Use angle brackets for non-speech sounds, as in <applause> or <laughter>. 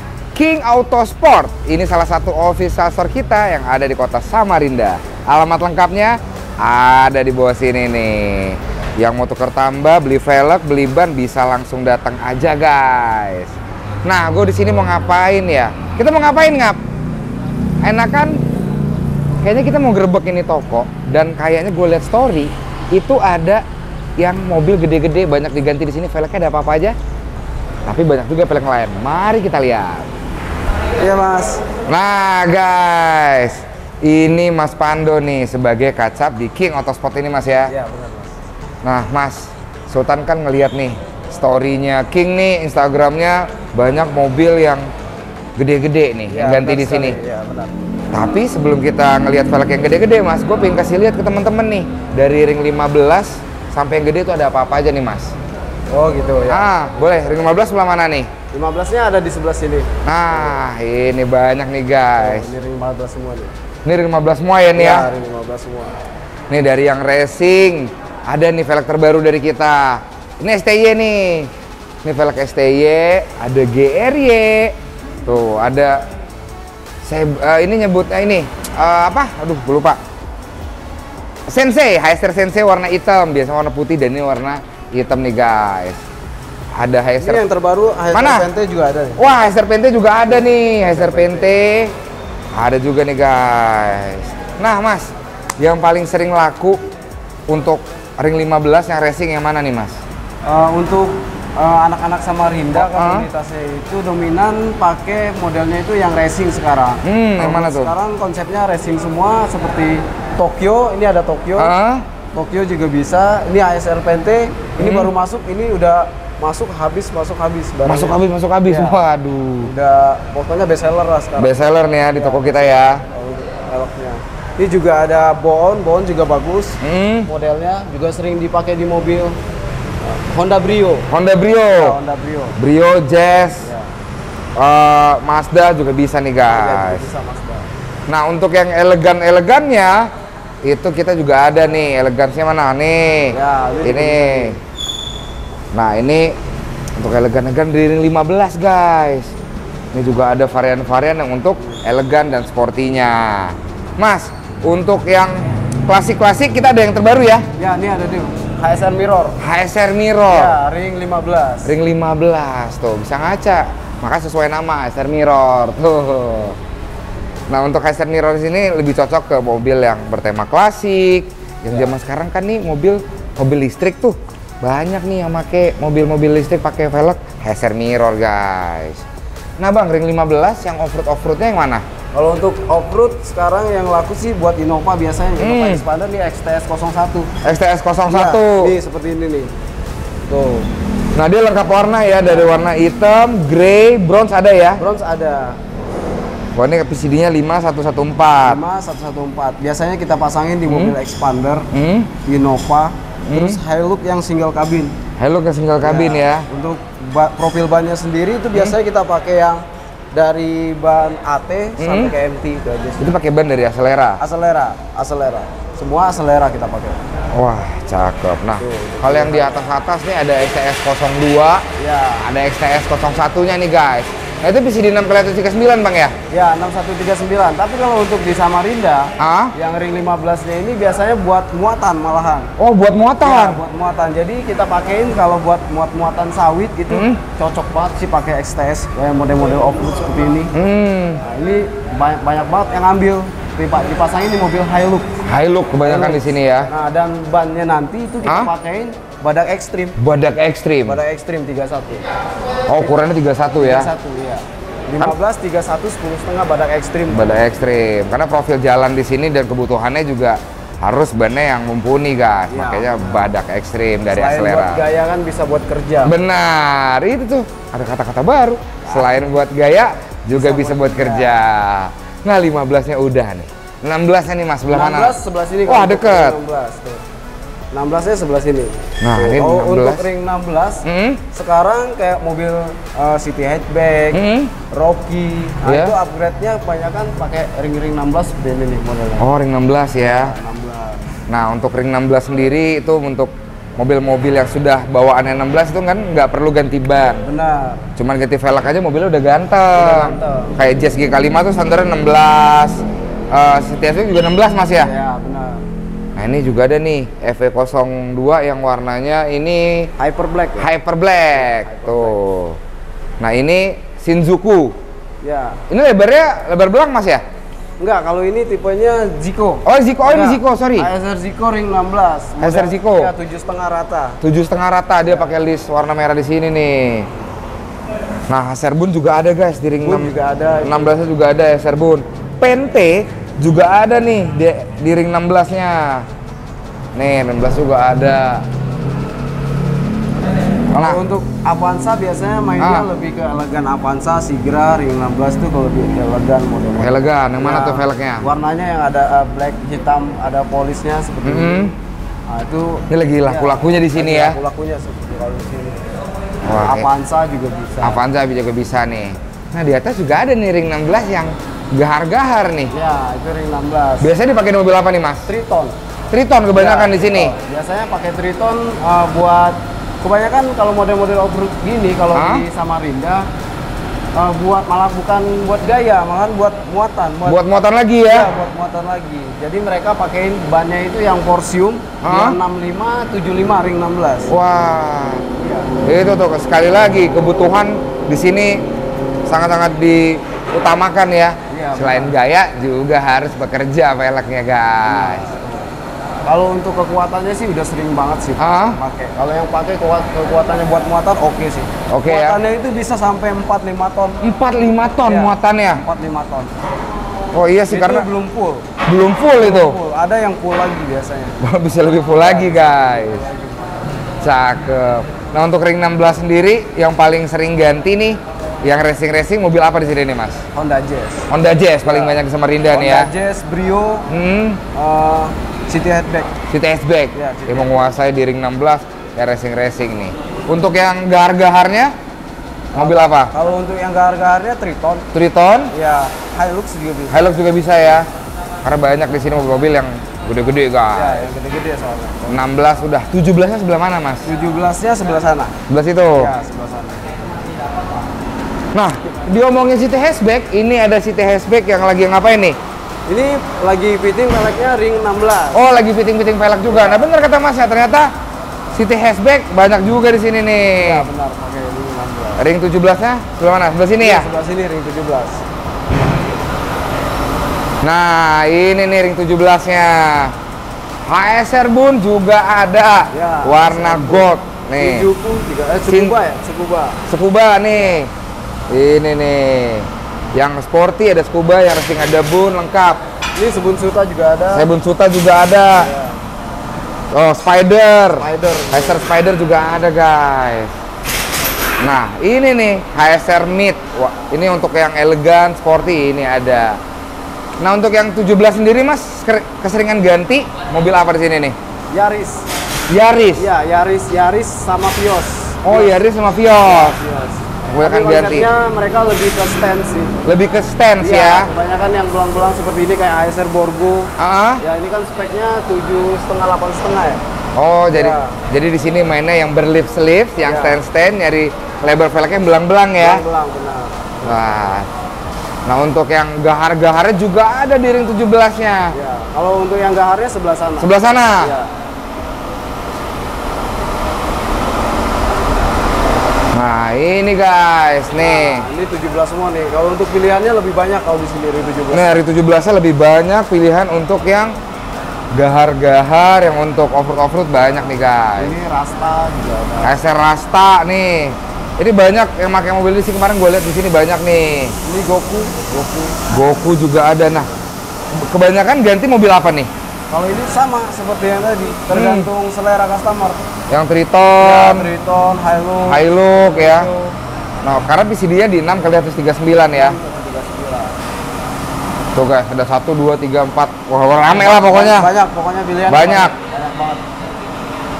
King Auto Sport. Ini salah satu official store kita yang ada di kota Samarinda. Alamat lengkapnya ada di bawah sini nih. Yang mau tuker tambah, beli velg, beli ban bisa langsung datang aja guys. Nah gue di sini mau ngapain ya? Kita mau ngapain ngap? Enakan? Kayaknya kita mau gerbek ini toko dan kayaknya gue lihat story itu ada yang mobil gede-gede banyak diganti di sini velgnya ada apa-apa aja tapi banyak juga velg lain mari kita lihat Iya mas. nah guys ini Mas Pando nih sebagai kacap di King Autosport ini Mas ya Iya benar mas. nah Mas Sultan kan ngelihat nih storynya King nih Instagramnya banyak mobil yang gede-gede nih yang Iya, ganti di sini. Iya benar. Tapi sebelum kita ngelihat velg yang gede-gede mas, gue pengen kasih lihat ke temen-temen nih dari ring 15 sampai yang gede itu ada apa-apa aja nih mas. Oh gitu ya. Ah, boleh. Ring 15 sebelah mana nih? 15-nya ada di sebelah sini. Nah, ini banyak nih guys. Ini ring 15 semua nih. Ini ring 15 semua ya nih ya. ring 15 semua. Nih dari yang racing, ada nih velg terbaru dari kita. Ini STY nih. Ini velg STY, ada GRY. Tuh, ada saya eh, ini nyebutnya ini eh, apa? Aduh, gue lupa. Sensei, HSR Sensei warna hitam, biasa warna putih dan ini warna hitam nih guys. Ada Ini HSR. yang terbaru HSR Mana? Pente juga ada nih. Wah, HSR Pente juga ada nih, HSR Pente. Ada juga nih guys. Nah, Mas, yang paling sering laku untuk ring 15 yang racing yang mana nih, Mas? Eh, untuk anak-anak Samarinda Oh, ah. komunitasnya itu dominan pakai modelnya itu yang racing sekarang. Hmm, yang mana tuh? Sekarang konsepnya racing semua seperti Tokyo, ini ada Tokyo. Ah, Tokyo juga bisa. Ini ASR Pente, ini Hmm. baru masuk, ini udah masuk habis, masuk habis. barangnya. masuk habis, masuk habis. Iya. Waduh. Udah pokoknya best seller lah sekarang. Best seller nih ya di toko kita ya. Velgnya. Ini juga ada Boon, Boon juga bagus. Hmm, Modelnya juga sering dipakai di mobil uh, Honda Brio. Honda Ya, Brio. Honda Brio. Brio, Jazz, Ya. eh, Mazda juga bisa nih Juga guys. bisa Mazda. Nah untuk yang elegan-elegannya itu kita juga ada nih elegansnya mana nih Ya, ini ini nah ini untuk elegan-elegan dari ring 15 guys ini juga ada varian-varian yang untuk elegan dan sportinya mas untuk yang klasik-klasik kita ada yang terbaru ya Ya, ini ada nih HSR Mirror. HSR Mirror. Ya, ring 15. ring 15 tuh. Bisa ngaca. Maka sesuai nama HSR Mirror. Tuh. Nah untuk HSR Mirror di sini lebih cocok ke mobil yang bertema klasik. Yang zaman sekarang kan nih mobil mobil listrik tuh. Banyak nih yang pakai mobil-mobil listrik pakai velg HSR Mirror guys nah bang ring 15 yang off-road off-roadnya yang mana? Kalau untuk off-road sekarang yang laku sih buat Innova biasanya. Innova Hmm. Expander nih XTS 01. XTS 01 Ya, nih seperti ini nih. Tuh. nah dia lengkap warna ya dari warna hitam, grey, bronze ada ya Bronze ada Wah ini PCD-nya 5114 5114. Biasanya kita pasangin di mobil Expander, hmm? Innova, terus Hilux yang single cabin. Hello ke single cabin ya. Untuk ba- profil bannya sendiri itu biasanya kita pakai yang dari ban AT sampai Hmm. ke MT itu aja sih. Itu pakai ban dari Acelera. Acelera, Acelera. Semua Acelera kita pakai. Wah, cakep. Nah, kalau yang di atas-atas nih ada XTS 02, Ya, ada XTS 01-nya nih, guys. Nah, itu bisa di 6 kali 39, Bang ya? ya 6139. Tapi kalau untuk di Samarinda, Ah? yang ring 15-nya ini biasanya buat muatan malahan. Oh, buat Ya, muatan. buat muatan. Jadi kita pakein kalau buat muat-muatan sawit itu Hmm. cocok banget sih pakai XTS kayak model-model off-road seperti ini. Hmm. Nah, ini banyak, banyak banget yang ambil Dipa- dipasangin di mobil Hilux. High look kebanyakan di sini ya. Nah, dan bannya nanti itu kita Hah? pakein badak ekstrim. Badak ekstrim. Badak ekstrim 31. Oh, ukurannya 31 ya. 31 iya. 15 31 10 setengah badak ekstrim. Badak ekstrim. Karena profil jalan di sini dan kebutuhannya juga harus bannya yang mumpuni, guys. Iya. Makanya badak ekstrim dari Selain Acelera. buat gaya kan bisa buat kerja. Benar, itu tuh ada kata-kata baru. Selain buat gaya, juga bisa, Bisa buat buat kerja. Nah, 15-nya udah nih. 16-nya nih Mas, sebelah 16 mana? sebelah sini Wah, deket. ring 16 tuh. 16 nya sebelah sini. Nah, Tuh, ini oh, 16. untuk ring 16 Hmm? sekarang kayak mobil uh, City Hatchback, Hmm? Rocky. Nah, Iya. itu upgrade-nya kebanyakan pakai ring-ring 16 seperti ini nih modelnya. Oh, ring 16 ya. 16. Nah, untuk ring 16 sendiri itu untuk mobil-mobil yang sudah bawaan 16 itu kan nggak perlu ganti ban. Benar. Cuman ganti velg aja mobilnya udah ganteng. Udah ganteng. Kayak Jazz GK5 tuh standarnya 16. Uh, CTSV juga 16 Mas ya? Ya, benar. Nah, ini juga ada nih EV02 yang warnanya ini Hyper black ya? Hyper Black. Tuh. Nah, ini Shinjuku. Ya. Ini lebarnya lebar belang Mas ya? Enggak, kalau ini tipenya Zico. Oh, Zico, oh ini. Zico, sorry. ASR Zico ring 16. ASR Zico. Ya, tujuh setengah rata. tujuh setengah rata dia pakai list warna merah di sini nih. Nah, Serbun juga ada guys di ring Bun 6 juga ada. 16 nya juga ada ya Serbun. Pente juga ada nih di, di ring 16 nya. Nih, 16 juga ada. Kalau Nah, untuk Avanza biasanya mainnya Ah. lebih ke elegan Avanza, Sigra, ring 16 itu kalau lebih elegan model. elegan. Yang mana Ya, tuh velgnya? Warnanya yang ada uh, black, hitam, ada polisnya seperti Mhm. ini. Nah, itu Ini lagi laku-lakunya di sini ya. Laku-lakunya seperti kalau di sini. Wah, eh. Avanza juga bisa. Avanza juga bisa nih. Nah, di atas juga ada nih ring 16 yang gahar-gahar nih. Ya, itu ring 16. Biasanya dipakai di mobil apa nih, Mas? Triton. Triton kebanyakan Ya, di sini. Triton. Biasanya pakai Triton uh, buat kebanyakan kalau model-model off-road gini kalau di Samarinda uh, buat malah bukan buat gaya, malahan buat muatan, Buat muatan lagi Ya, ya. buat muatan lagi. Jadi mereka pakein bannya itu yang Porsium Hah? 265 75 ring 16. Wah, Iya. itu tuh sekali lagi kebutuhan di sini sangat-sangat diutamakan ya. Iya, Selain gaya juga harus bekerja velgnya guys. Kalau untuk kekuatannya sih udah sering banget sih pakai. Kalau yang pakai kekuat kekuatannya buat muatan oke sih. Oke ya. Kekuatannya itu bisa sampai 4 5 ton. 4-5 ton Iya. muatannya. 4 5 ton. Oh iya sih itu karena belum full. belum full itu. Full. Ada yang full lagi biasanya. <laughs> Bisa lebih full lagi guys. Cakep. Nah untuk ring 16 sendiri yang paling sering ganti nih yang racing-racing mobil apa di sini nih mas? Honda Jazz. Honda Jazz paling Ya. banyak di Samarinda nih Honda ya. Jazz, Brio, Hmm, uh, City Hatchback. City Hatchback. Ya, Dia City menguasai di ring 16 ya racing-racing nih. Untuk yang gahar-gaharnya mobil apa? Kalau untuk yang gahar-gaharnya Triton, Triton, ya Hilux juga bisa. Hilux juga bisa ya. Karena banyak di sini mobil-mobil yang gede-gede Ya, guys. yang gede-gede soalnya. 16 udah, 17 nya sebelah mana mas? 17-nya sebelah sana. Sebelah situ. Ya, sebelah sana. Nah, diomongin City Hatchback, ini ada City Hatchback yang lagi ngapain nih? Ini lagi fitting velgnya ring 16. Oh, lagi fitting-fitting velg juga. Nah, bener kata Mas ya, ternyata City Hatchback banyak juga di sini nih. Ya, benar pakai ring 16. Ring 17-nya sebelah mana? Sebelah sini ya? Sebelah sini ring 17. Nah, ini nih ring 17-nya. HSR Bun juga ada. Ya, warna gold. Nih. Juga eh ya, Tsukuba. Scuba nih. Ini nih. Yang sporty ada scuba, yang racing ada bun lengkap. Ini Sebun Suta juga ada. Sebun Suta juga ada. Ya, Oh, Spider. Spider. HSR Spider juga ada, guys. Nah, ini nih HSR Mid. Wah, ini untuk yang elegan, sporty ini ada. Nah, untuk yang 17 sendiri, Mas, keseringan ganti mobil apa di sini nih? Yaris. Yaris. Ya, Yaris, Yaris sama Vios. Oh, Yaris sama Vios. Vios. Kebanyakan Tapi ganti. mereka lebih ke stand sih. Lebih ke stance Iya, ya. kebanyakan yang belang-belang seperti ini kayak ASR Borgo. Ah. Ya ini kan speknya tujuh setengah delapan setengah ya. Oh, jadi Ya. jadi di sini mainnya yang berlip sleeve, yang Ya. stand stand, nyari lebar velgnya belang-belang ya. Belang-belang benar. Wah. Nah, untuk yang gahar-gaharnya juga ada di ring 17-nya. Ya, kalau untuk yang gaharnya sebelah sana. Sebelah sana. Ya. Nah, ini guys, nih. Nah, ini 17 semua nih. Kalau untuk pilihannya lebih banyak kalau di sini ring 17. Nah, ring 17-nya lebih banyak pilihan untuk yang gahar-gahar, yang untuk off-road off-road banyak nih guys. Ini Rasta juga ada. Rasta nih. Ini banyak yang pakai mobil di sini kemarin gue lihat di sini banyak nih. Ini Goku. Goku. Goku juga ada. Nah, kebanyakan ganti mobil apa nih? Kalau ini sama seperti yang tadi, tergantung selera customer. Yang Ya, Triton, Triton, Hilux. Hilux ya. Hilux, Nah, karena PCD-nya di 6 kali 139 ya. 39. Tuh guys, ada 1, 2, 3, 4. Wah, rame lah pokoknya. Banyak, pokoknya pilihan. Banyak. Banyak banget.